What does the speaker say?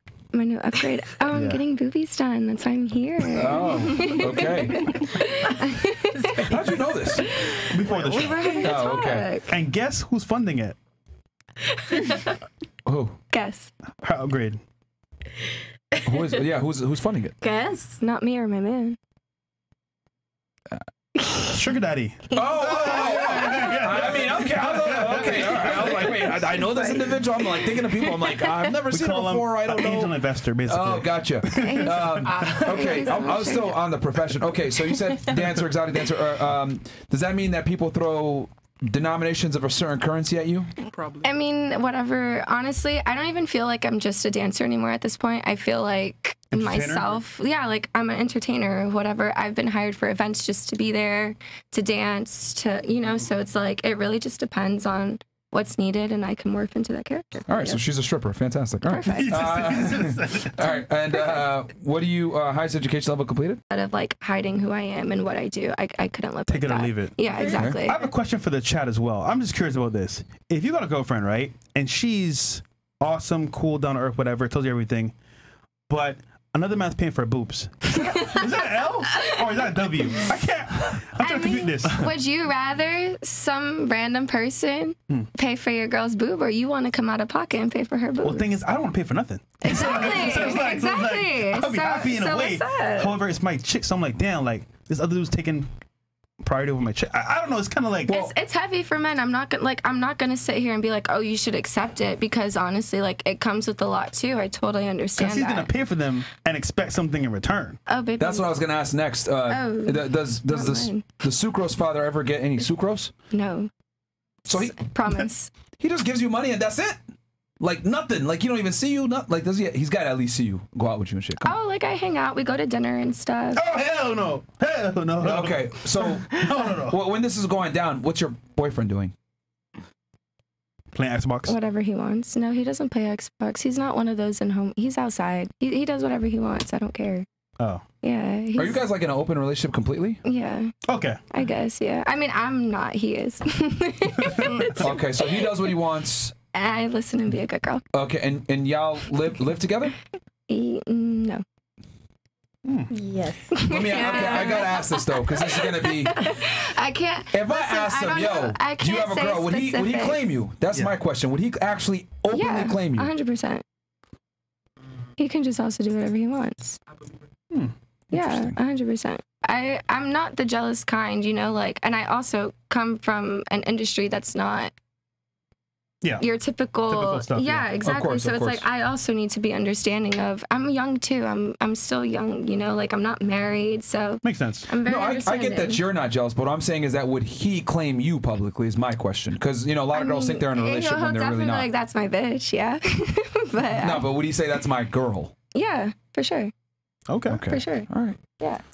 my new upgrade. Oh, I'm Yeah. getting boobies done. That's why I'm here. Oh, okay. How'd you know this? Before the show. were having a Oh, okay. And guess who's funding it? Who? Guess. Her upgrade. Who is? Yeah, who's who's funding it? Guess. Not me or my man. Uh, Sugar daddy. Oh, oh, oh, oh. I mean, okay, I was, okay, all right. I was like, wait, I, I know this individual. I'm like thinking of people. I'm like, I've never We seen her call him before. I don't an angel know. investor, basically. Oh, gotcha. Um, okay, I, I was still on the profession. Okay, so you said dancer, exotic dancer. Uh, um, does that mean that people throw denominations of a certain currency at you? I mean, whatever. Honestly, I don't even feel like I'm just a dancer anymore at this point. I feel like Entertainer? myself. Yeah, like I'm an entertainer or whatever. I've been hired for events just to be there, to dance, to, you know, so it's like, it really just depends on what's needed and I can morph into that character. All right, so she's a stripper. Fantastic. All right. Perfect. Uh, all right, and uh, what do you? Uh, highest education level completed? Instead of like hiding who I am and what I do, I, I couldn't live Take like it or leave it. Yeah, exactly. I have a question for the chat as well. I'm just curious about this. If you got a girlfriend, right, and she's awesome, cool, down to earth, whatever, tells you everything, but another man's paying for boobs. is that L or is that a W? I can't. I'm trying to compute this. Would you rather some random person Hmm. pay for your girl's boob or you want to come out of pocket and pay for her boob? Well, the thing is, I don't want to pay for nothing. Exactly. So it's like- so it's like, exactly. I'll be so, happy in so a way. However, it's my chick, so I'm like, damn, like this other dude's taking priority over my chick. I, I don't know. It's kind of like it's, it's heavy for men. I'm not gonna like I'm not gonna sit here and be like, oh, you should accept it because honestly, like it comes with a lot too. I totally understand because he's that. gonna pay for them and expect something in return. oh, baby. That's what I was gonna ask next. Uh, Oh, th- does does not the mine. the sucrose father ever get any sucrose? No. So he promise. he just gives you money and that's it. Like nothing. Like you don't even see you. Not like does he? He's got to at least see you. Go out with you and shit. Come Oh, like I hang out. We go to dinner and stuff. Oh hell no! Hell no! on. Okay, so no, no, no. well, when this is going down, what's your boyfriend doing? Playing Xbox. Whatever he wants. No, he doesn't play Xbox. He's not one of those in home. He's outside. He, he does whatever he wants. I don't care. Oh. Yeah. He's, Are you guys like in an open relationship completely? Yeah. Okay. I guess. Yeah. I mean, I'm not. He is. Okay, so he does what he wants. I listen and be a good girl. Okay, and and y'all live live together? He, no. Yes. Let me. Okay, I gotta ask this though, because this is gonna be. I can't. If I listen, asked him, don't yo, know. I do you have a girl? Would he would he claim you? That's my question. Would he actually openly yeah, claim you? 100%. He can just also do whatever he wants. Hmm. Yeah, 100%. I, I'm not the jealous kind, you know, like, and I also come from an industry that's not Yeah. your typical, Typical stuff, yeah, yeah. Exactly. course, so it's course. like I also need to be understanding of I'm young too. I'm I'm still young, you know, like I'm not married, so Makes sense. I'm very No, I, I get that you're not jealous, but what I'm saying is that would he claim you publicly is my question. Because you know a lot of girls think they're in a you know, relationship when they're really definitely not. Like that's my bitch, yeah. but no, but would he say that's my girl? yeah, for sure, Okay. Okay. for sure. All right. Yeah,